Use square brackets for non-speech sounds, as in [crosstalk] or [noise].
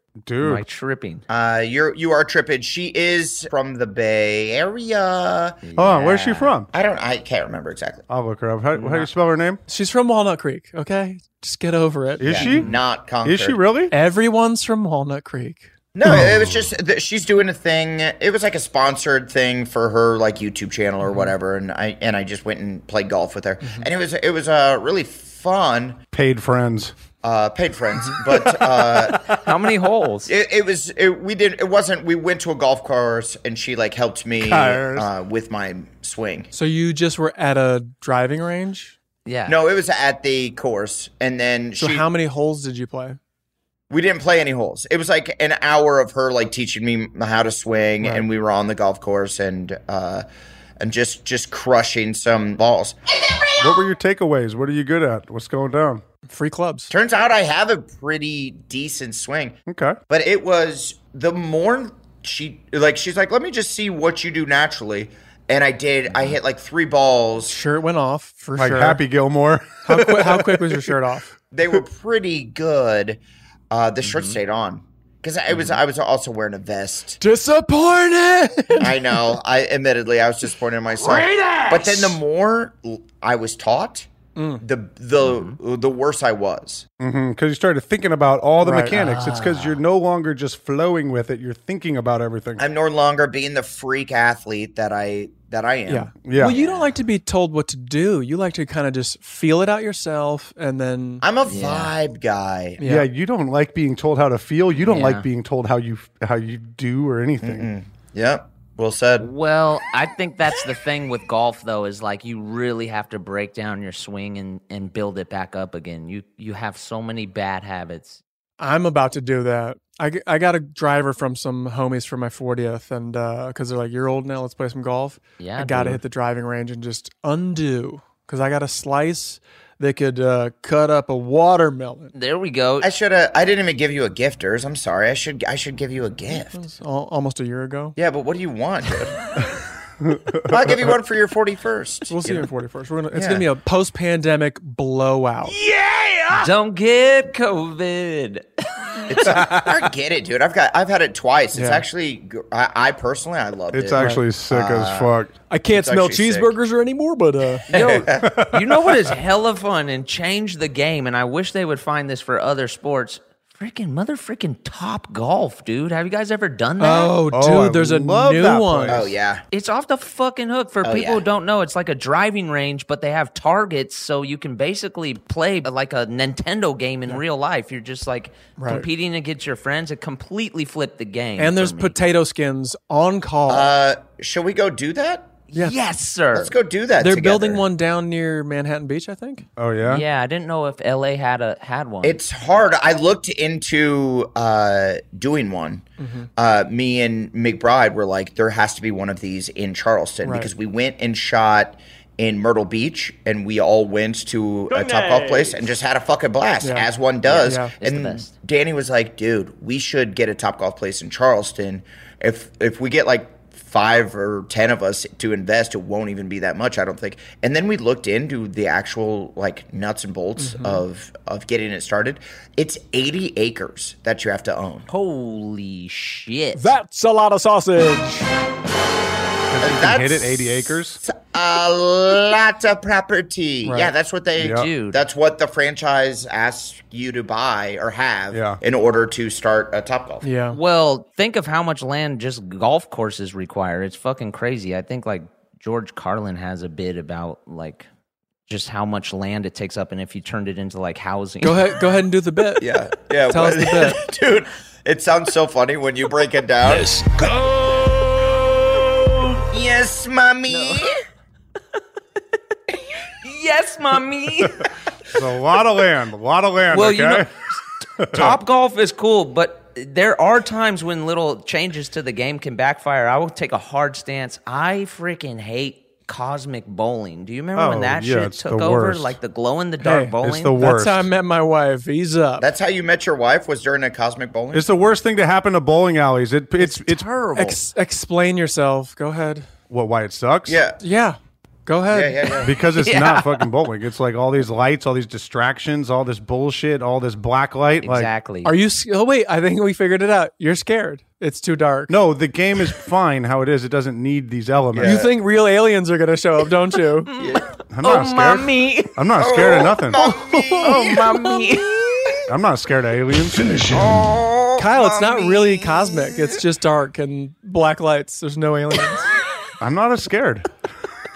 Am I Dude. tripping? Uh, you're you are tripping. She is from the Bay Area. Oh, where's she from? I don't. I can't remember exactly. I'll look her up. How, how do you spell her name? She's from Walnut Creek. Okay, just get over it. Is she? Not Concord. Is she really? Everyone's from Walnut Creek. No, Oh. it was just that she's doing a thing. It was like a sponsored thing for her like YouTube channel Mm-hmm. or whatever, and I and I just went and played golf with her, and it was it was uh, really fun. Paid friends. Uh, paid friends, but uh, Mm-hmm. [laughs] How many holes? it, it was it, we did it wasn't. We went to a golf course, and she like helped me Cars. uh, with my swing. So you just were at a driving range. Yeah. No, it was at the course, and then So she. how many holes did you play? we didn't play any holes. It was like an hour of her like teaching me how to swing, and we were on the golf course and uh, and just just crushing some balls. What were your takeaways? What are you good at? What's going down? Free clubs. Turns out I have a pretty decent swing, Okay. but it was the more she like she's like, let me just see what you do naturally, and I did. I hit like three balls. Sure, it went off for Like sure. Happy Gilmore. [laughs] How, qui- how quick was your shirt [laughs] off? They were pretty good. Uh, the shirt stayed on because I was I was also wearing a vest. Disappointed. I know. I admittedly I was disappointed in myself. But then the more l- I was taught, the the the worse I was. Because Mm-hmm, you started thinking about all the Right. mechanics. It's because you're no longer just flowing with it. You're thinking about everything. I'm no longer being the freak athlete that I that I am. Well, you don't like to be told what to do. You like to kind of just feel it out yourself, and then I'm a vibe guy. Yeah. you don't like being told how to feel. You don't Yeah. like being told how you how you do or anything. Yep. Well said. Well, I think that's the thing with golf though is like you really have to break down your swing and and build it back up again. You you have so many bad habits. I'm about to do that. I, g- I got a driver from some homies for my 40th, and because they're like, "You're old now, let's play some golf." Yeah, I got to dude. hit the driving range and just undo because I got a slice that could uh, cut up a watermelon. There we go. I should have. I didn't even give you a gifters. I'm sorry. I should. I should give you a gift. It's al- almost a year ago. Yeah, but what do you want, [laughs] dude? I'll give you one for your 41st. We'll see You you know? on 41st. We're gonna. It's Yeah. gonna be a post-pandemic blowout. Don't get COVID. It's, [laughs] I get it, dude. I've got. I've had it twice. It's Yeah. actually. gr- I, I personally, I love it. It's actually sick as Uh, fuck. I can't It's smell actually sick. cheeseburgers or anymore, [laughs] but uh, you know what is hella fun and change the game, and I wish they would find this for other sports. Freaking mother freaking top golf, dude. Have you guys ever done that? Oh, dude, Oh, I there's a love new that one. place. Oh, Oh yeah. It's off the fucking hook for people who don't know. It's like a driving range, but they have targets, so you can basically play like a Nintendo game in real life. You're just like competing against your friends. It completely flipped the game. And there's for me. potato skins on call. Uh, shall we go do that? yeah, yes, sir. Let's go do that. they're together. building one down near Manhattan Beach, I think. Oh yeah. Yeah, I didn't know if LA had a had one. It's hard. I looked into uh, doing one. Mm-hmm. Uh, me and McBride were like, there has to be one of these in Charleston Right. because we went and shot in Myrtle Beach and we all went to a top golf place and just had a fucking blast, Yeah. as one does. Yeah. It's the And best. Danny was like, dude, we should get a top golf place in Charleston. If if we get like five or ten of us to invest, it won't even be that much, I don't think. And then we looked into the actual like nuts and bolts Mm-hmm. of of getting it started. It's eighty acres that you have to own. holy shit. That's a lot of sausage. You can hit it 80 acres. That's A lot of property. Yeah, that's what they Yeah. Dude. That's what the franchise asks you to buy or have Yeah. in order to start a top golf. Yeah. Well, think of how much land just golf courses require. It's fucking crazy. I think like George Carlin has a bit about like just how much land it takes up and if you turned it into like housing. Go ahead. Go ahead and do the bit. Yeah, [laughs] yeah. Tell us but- the dude. It sounds so funny when you break it down. Let's go. Yes, mommy. [laughs] Yes, mommy. It's a lot of land. A lot of land. well, okay? you know, [laughs] Top Golf is cool, but there are times when little changes to the game can backfire. I will take a hard stance. I freaking hate cosmic bowling. Do you remember when Oh, that yeah, shit it's took the over? worst. Like the glow in the dark Hey, bowling. it's the That's worst. how I met my wife. He's up. That's how you met your wife was during a cosmic bowling. It's the worst thing to happen to bowling alleys. It, it's it's, terrible. Ex- explain yourself. Go ahead. what? Why it [laughs] sucks? yeah, Yeah. Go yeah, ahead. yeah, yeah. [laughs] [laughs] Because it's not fucking bowling. It's like all these lights, all these distractions, all this bullshit, all this black light. Like exactly. Are you? s- Oh wait, I think we figured it out. You're scared. It's too dark. no, the game is fine how it is. It doesn't need these elements. You think real aliens are gonna show up, don't [laughs] you? I'm not Oh, scared. mommy. [laughs] I'm not scared of nothing. Oh, mommy. I'm not scared of aliens. Finish it. Kyle, it's not really cosmic. It's just dark and black lights. There's no [laughs] aliens. I'm not as scared.